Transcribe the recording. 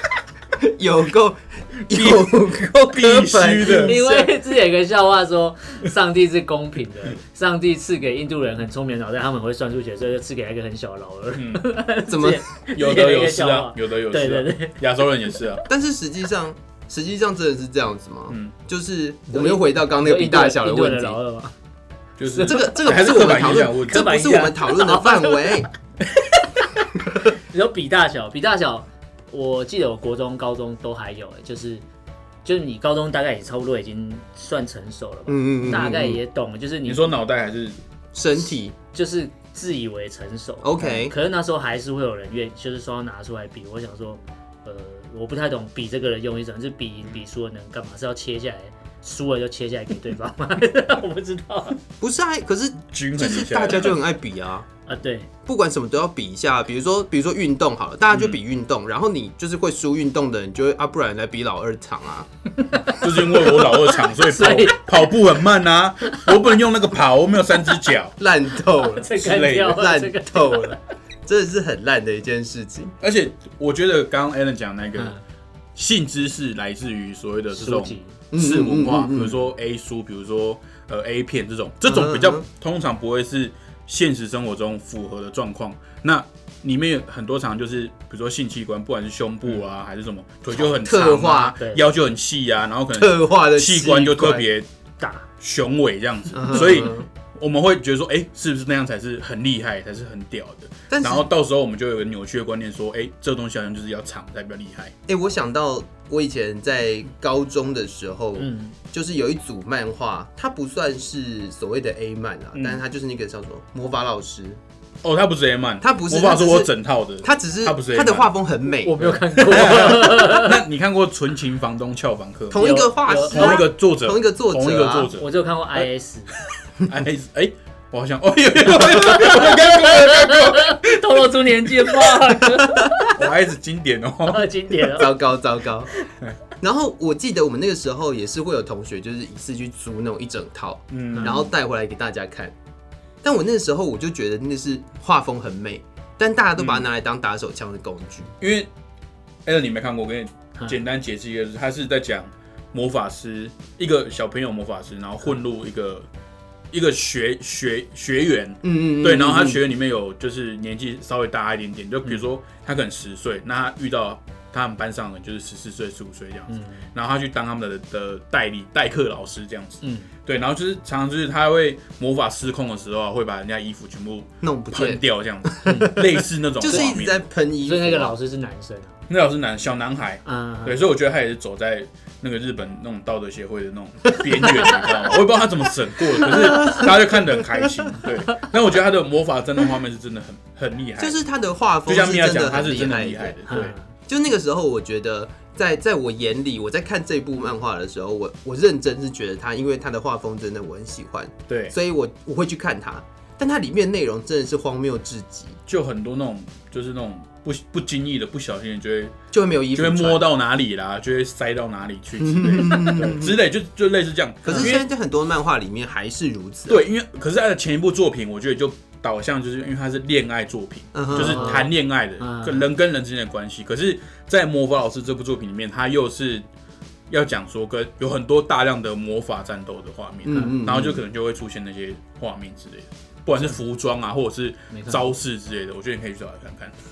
有够有够必刻板须的。因为之前有个笑话说，上帝是公平的，上帝赐给印度人很聪明的脑袋，他们很会算数学，所以就赐给他一个很小的老二。嗯，怎 么？有的有失啊，有的有对对失啊对，亚洲人也是啊，但是实际上，实际上真的是这样子吗？嗯就是我们又回到刚刚那个比大小印的度人问的题老。二嘛，就是这个这个还不是是我刻们板讨印象论，问题这不是我们讨论的范围。你说比大小，比大小，我记得我国中、高中都还有、欸就是就是你高中大概也差不多已经算成熟了吧，嗯嗯嗯嗯大概也懂了，就是你你说脑袋还是身体就是自以为成熟嗯 OK 可是那时候还是会有人愿，就是说要拿出来比。我想说，呃，我不太懂比这个人用意什么，就是比比说能干嘛？是要切下来输了就切下来给对方 吗？我不知道不是啊，可是均就衡是一下，大家就很爱比啊。啊，对，不管什么都要比一下，比如说，比如说运动好了，大家就比运嗯动，然后你就是会输运动的人，你就会啊，不然来比老二场 啊，就是因为我老二长，所以所以跑跑步很慢啊，我不能用那个跑，我没有三只脚，烂透了，这干掉了，这烂个透 了，真的是很烂的一件事情。而且我觉得刚刚 Alan 讲那个嗯，性知识来自于所谓的这书种籍是文化，嗯嗯嗯嗯比如说 A 书，比如说呃 A 片这种，这种比嗯较嗯通常不会是现实生活中符合的状况。那里面有很多常就是，比如说性器官，不管是胸部啊、还是什么，腿就很嗯特长化啊对，腰就很细啊，然后可能特化的器官就特，别大雄伟这样子嗯，所以嗯嗯我们会觉得说，哎、是不是那样才是很厉害，才是很屌的？但是然后到时候我们就有个扭曲的观念，说，哎、这东西好像就是要长才比较厉害。哎、我想到我以前在高中的时候，嗯，就是有一组漫画，它不算是所谓的 A 漫啊，嗯但是它就是那个叫什么魔法老师，哦，他不是 A 漫，他不是我他爸说只是我整套的，它只是它不是 A 它的漫画风很美，我没有看过， 那你看过《纯情房东俏房客》吗？同一个画师、啊，同一个作者，同一个作者啊同一个作者。我只有看过 IS， 哎哎，我好像哦，有有有有有有看过，有看过透露出年纪了 fuck，我还是经典哦。经典了，啊糟糕糟糕。然后我记得我们那个时候也是会有同学，就是一次去租那种一整套，嗯，然后带回来给大家看。但我那时候我就觉得那是画风很美，但大家都把它拿来当打手枪的工具。因为艾伦你没看过，我给你简单解释一个，他是在讲魔法师一个小朋友魔法师，然后混入一个一个学学学员，嗯嗯嗯，对，然后他嗯学员里面有就是年纪稍微大一点点，就比如说他可能十岁，那他遇到他们班上的就是十四岁、十五岁这样子，然后他去当他们的的代理代课老师这样子，嗯，对，然后就是常常就是他会魔法失控的时候啊，会把人家衣服全部弄不喷见，掉这样子，类似那种就是画一面直在喷衣服所啊。以那个老师是男生啊，那老师男小男孩，嗯，对，所以我觉得他也是走在那个日本那种道德协会的那种边缘，你知道吗？ 我也不知道他怎么审过的，可是大家就看得很开心。对，但我觉得他的魔法真的画面是真的很很厉害，就是他的画就风像是米娅真讲，的他很是真的很厉厉害害的。嗯，对，就那个时候，我觉得在在我眼里，我在看这部漫画的时候，我我认真是觉得他，因为他的画风真的我很喜欢，对，所以我我会去看他。但它里面内容真的是荒谬至极，就很多那种就是那种不不经意的不小心就会就会没有衣服就会穿嗯摸到哪里啦，就会塞到哪里 去之类的， 对，之类就就类似这样。可是因为现在在很多漫画里面还是如此、，对，因为可是他的前一部作品，我觉得就导向就是因为他是恋爱作品，嗯哼就是谈恋爱的、嗯跟人跟人之间的关系。可是，在《魔法老师》这部作品里面，他又是要讲说跟有很多大量的魔法战斗的画面，嗯嗯然后就可能就会出现那些画面之类的。不管是服装啊，或者是没看过招式之类的，我觉得你可以去找来看